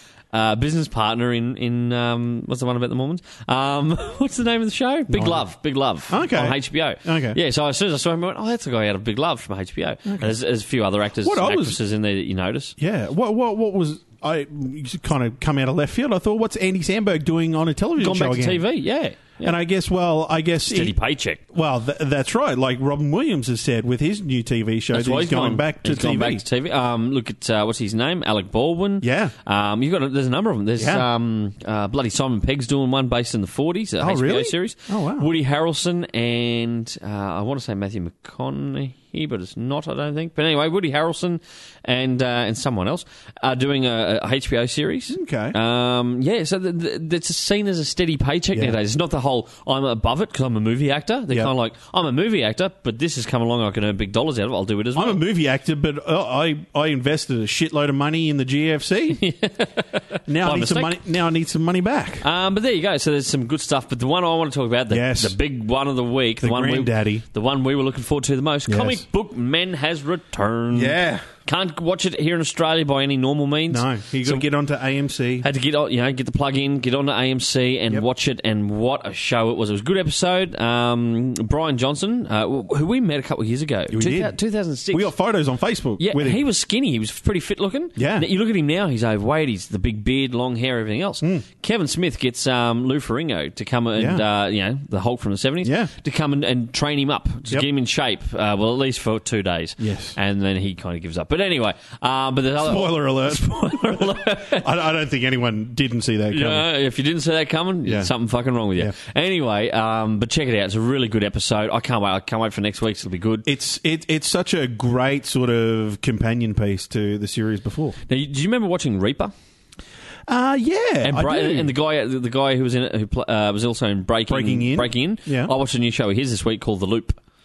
uh, business partner in in um, what's the one about the Mormons? Um, what's the name of the show? Big Love, Big Love. Okay. on HBO. Okay. yeah. So as soon as I saw him, I went, "Oh, that's the guy out of Big Love from HBO." And there's, there's a few other actors, What and I was- actresses in there that you notice. Yeah. What what what was I kind of come out of left field? I thought, what's Andy Sandberg doing on a television Gone show back to again? TV, yeah. yeah. And I guess, well, I guess Steady he- paycheck. Well, th- that's right. Like Robin Williams has said with his new TV show, That's that why he's, going gone- back to he's TV. gone back to TV. Um, look at uh, what's his name, Alec Baldwin. Yeah. Um, you got a, there's a number of them. There's Yeah. um, uh, bloody Simon Pegg's doing one based in the uh, 40s. A Oh, HBO really? Series. Oh, wow. Woody Harrelson and uh, I want to say Matthew McConaughey, but it's not. I don't think. But anyway, Woody Harrelson and uh, and someone else are doing a, a HBO series. Okay. Um, yeah. So th th that's seen as a steady paycheck Yeah. nowadays. It's not the whole I'm above it because I'm a movie actor. They're Yeah. kind of like I'm a movie actor, but this has come along. I can earn big dollars out of. it. I'll do it as well. I'm a movie actor, but uh, I I invested a shitload of money in the GFC. now By I need mistake. some money. Now I need some money back. Um, but there you go. So there's some good stuff. But the one I want to talk about, the, Yes. the big one of the week, the, The one we, granddaddy. the one we were looking forward to the most. Yes. Comic Book Men has returned. Yeah. can't watch it here in Australia by any normal means. No, you got to get onto AMC. Had to get on, you know, get the plug in, get on to AMC and Yep. watch it. And what a show it was! It was a good episode. Um, Brian Johnson, uh, who we met a couple of years ago, We did. two thousand six. We got photos on Facebook. Yeah, with him. he was skinny. He was pretty fit looking. Yeah. Now, You look at him now, he's overweight. He's the big beard, long hair, everything else. Hmm. Kevin Smith gets um, Lou Ferrigno to come and, Yeah. uh, you know, the Hulk from the 70s, Yeah. to come and, and train him up, to Yep. get him in shape, uh, well, at least for two days. Yes. And then he kind of gives up. But anyway, uh, but the other. Spoiler alert! I, I don't think anyone didn't see that. Coming. Yeah, if you didn't see that coming, Yeah. there's something fucking wrong with you. Yeah. Anyway, um, but check it out. It's a really good episode. I can't wait. I can't wait for next week's. It'll be good. It's it, it's such a great sort of companion piece to the series before. Now, you- do you remember watching Reaper? Uh yeah, And, I Bra- do. and the guy, the guy who was in it, who pl- uh, was also in Breaking, Breaking In? Yeah. I watched a new show of his this week called The Loop.